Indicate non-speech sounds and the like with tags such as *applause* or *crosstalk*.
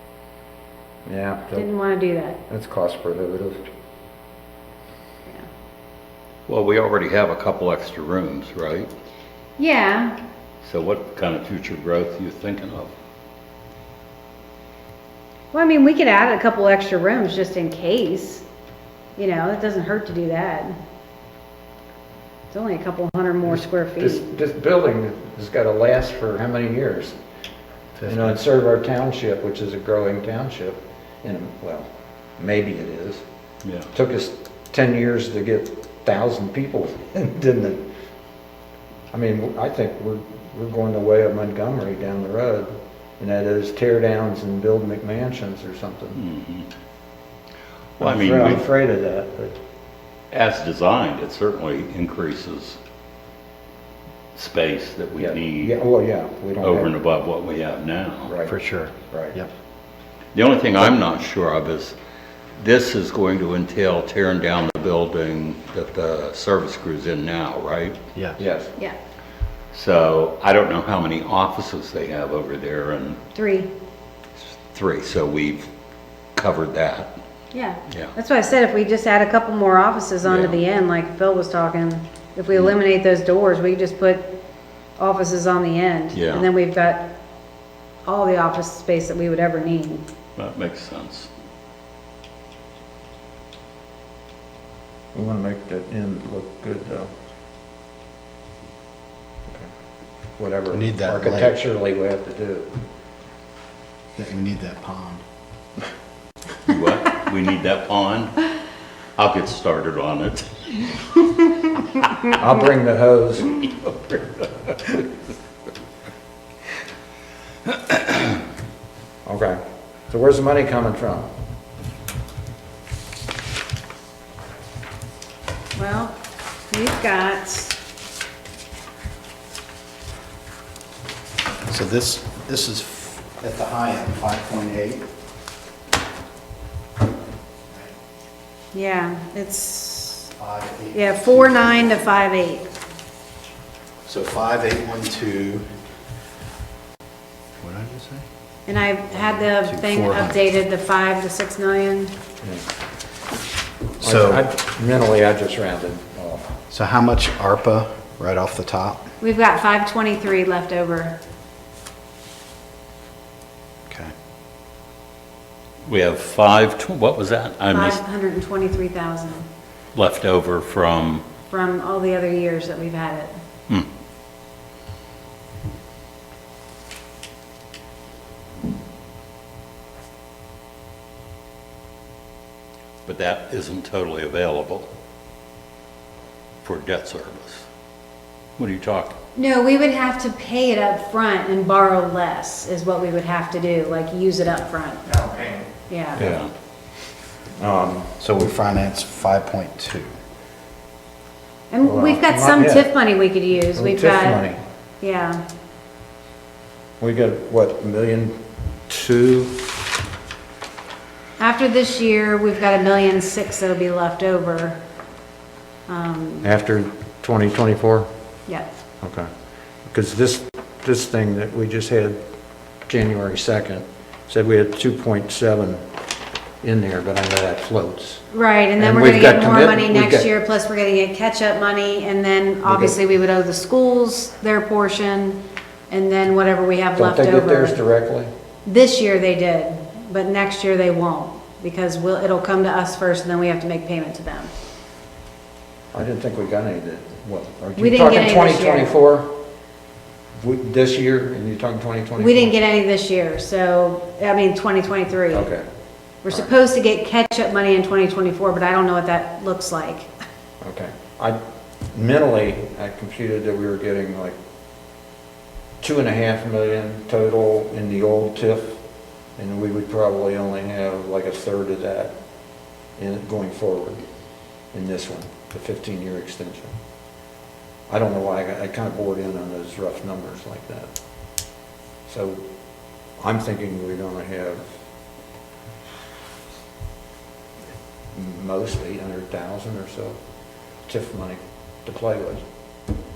Yeah, that- didn't want to do that. that's cost prohibitive. Well, we already have a couple extra rooms, right? Yeah, So what kind of future growth are you thinking of? well, I mean, we could add a couple extra rooms just in case, you know, it doesn't hurt to do that. It's only a couple hundred more square This, feet. this building has got to last for how many years? You know, and serve our township, which is a growing township, and, well, maybe it is. Yeah. Took us 10 years to get 1,000 people, *laughs* didn't it? I mean, I think we're, we're going the way of Montgomery down the road, and that is tear downs and build McMansions or something. Well, I I'm mean, afraid- I'm we- afraid of that, but. As designed, it certainly increases space that we Yeah, Yeah, need well, yeah, we don't over and have, above what we have now. right. For sure. Right. Yep. The only thing I'm not sure of is, this is going to entail tearing down the building that the service crew's in now, right? Yeah. Yes, Yeah, So I don't know how many offices they have over there and three, three, so we've covered that. yeah. Yeah. That's why I said if we just add a couple more offices onto Yeah. Mm-hmm. the end, like Phil was talking, if we eliminate those doors, we just put offices on the end. Yeah. And then we've got all the office space that we would ever need. That makes sense. we want to make that end look good, though. Whatever We need that light. architecturally we have to do. That we need that pond. You What? We need that pond? I'll get started on it. I'll bring the hose. Okay, so where's the money coming from? Well, you've got, So this, this is f- at the high end, 5.8. yeah, it's, Five, eight, yeah, two, four three. nine to five eight. So 5812. What did I just say? And I had the To thing 400. updated, the five to six million. I- So, I- Mentally, I just rounded off. so how much ARPA right off the top? We've got five twenty-three left over. Okay. We have five, tw- what was that? I Five missed hundred and twenty-three thousand left over from, from all the other years that we've had it. but that isn't totally available for debt service. What are you talking? No, we would have to pay it up front and borrow less is what we would have to do, like use it up front. Yeah, Yeah. So we finance 5.2. and we've got Well, some not TIF yet. money we could use. We've TIF got, money. yeah, We got, what, a million two? after this year, we've got a million six that'll be left over. After 2024? Yep, Okay. Because this, this thing that we just had January 2nd said we had 2.7 in there, but I know that floats. right, and then we're And gonna we've get got more commit- money we've next got- year, plus we're gonna get catch-up money, and then obviously we would owe the schools their portion, and then whatever we have Don't left they get theirs over. directly? This year they did, but next year they won't, because we'll, it'll come to us first, and then we have to make payment to them. I didn't think we got any that, what, are We you didn't talking get any this year. 2024? We- This year, and you're talking 2024? We didn't get any this year, so, I mean, 2023. Okay, We're supposed to get catch-up money in 2024, but I don't know what that looks like. okay. I, mentally, I computed that we were getting like two and a half million total in the old TIF, and we would probably only have like a third of that in, going forward in this one, the 15-year extension. I don't know why, I got- I kind of bored in on those rough numbers like that. So I'm thinking we're going to have most 800,000 or so TIF money to play with.